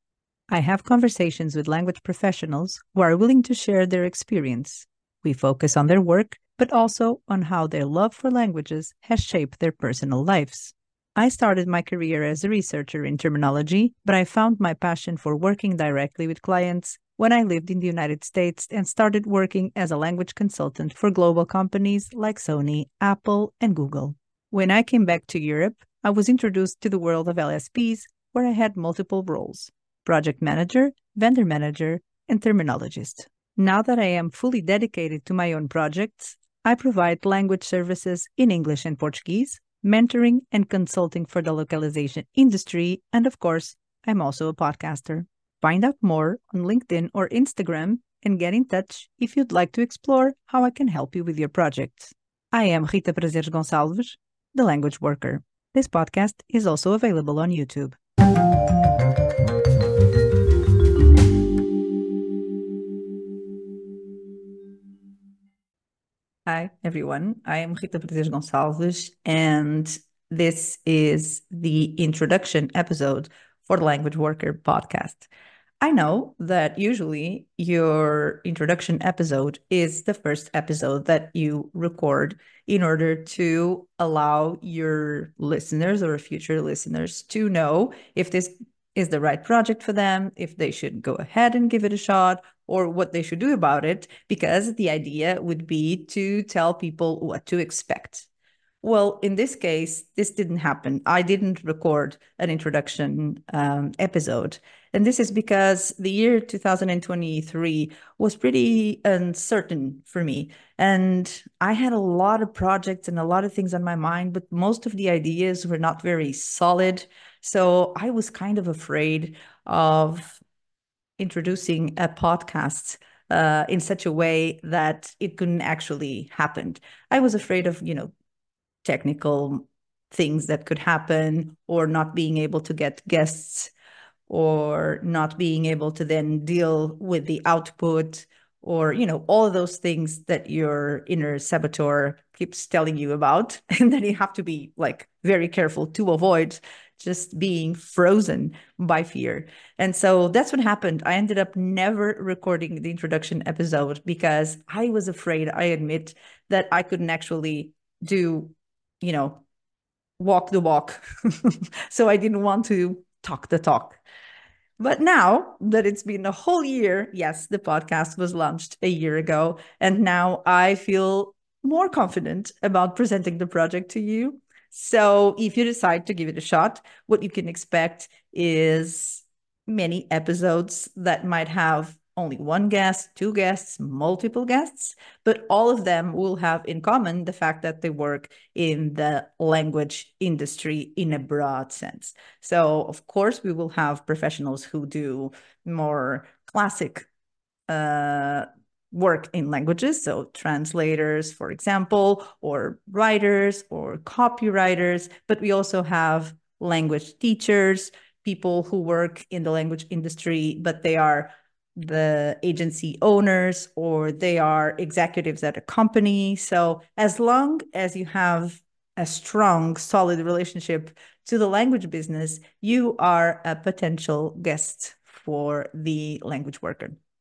I have conversations with language professionals who are willing to share their experience. We focus on their work, but also on how their love for languages has shaped their personal lives. I started my career as a researcher in terminology, but I found my passion for working directly with clients when I lived in the United States and started working as a language consultant for global companies like Sony, Apple, and Google. When I came back to Europe, I was introduced to the world of LSPs, where I had multiple roles project manager, vendor manager, and terminologist. Now that I am fully dedicated to my own projects, I provide language services in English and Portuguese, mentoring and consulting for the localization industry, and of course, I'm also a podcaster. Find out more on LinkedIn or Instagram and get in touch if you'd like to explore how I can help you with your project. I am Rita Prazeres Gonçalves, the language worker. This podcast is also available on YouTube. Hi, everyone. I am Rita Prazeres Gonçalves, and this is the introduction episode for the Language Worker podcast. I know that usually your introduction episode is the first episode that you record in order to allow your listeners or future listeners to know if this is the right project for them, if they should go ahead and give it a shot, or what they should do about it, because the idea would be to tell people what to expect. Well, in this case, this didn't happen. I didn't record an introduction um, episode. And this is because the year 2023 was pretty uncertain for me. And I had a lot of projects and a lot of things on my mind, but most of the ideas were not very solid. So I was kind of afraid of introducing a podcast uh, in such a way that it couldn't actually happen. I was afraid of, you know, technical things that could happen or not being able to get guests or not being able to then deal with the output or you know all those things that your inner saboteur keeps telling you about and that you have to be like very careful to avoid just being frozen by fear. And so that's what happened. I ended up never recording the introduction episode because i was afraid i admit that i couldn't actually do you know, walk the walk. so I didn't want to talk the talk. But now that it's been a whole year, yes, the podcast was launched a year ago. And now I feel more confident about presenting the project to you. So if you decide to give it a shot, what you can expect is many episodes that might have only one guest, two guests, multiple guests, but all of them will have in common the fact that they work in the language industry in a broad sense. So, of course, we will have professionals who do more classic uh, work in languages, so translators, for example, or writers or copywriters, but we also have language teachers, people who work in the language industry, but they are the agency owners or they are executives at a company. So as long as you have a strong, solid relationship to the language business, you are a potential guest for the language worker.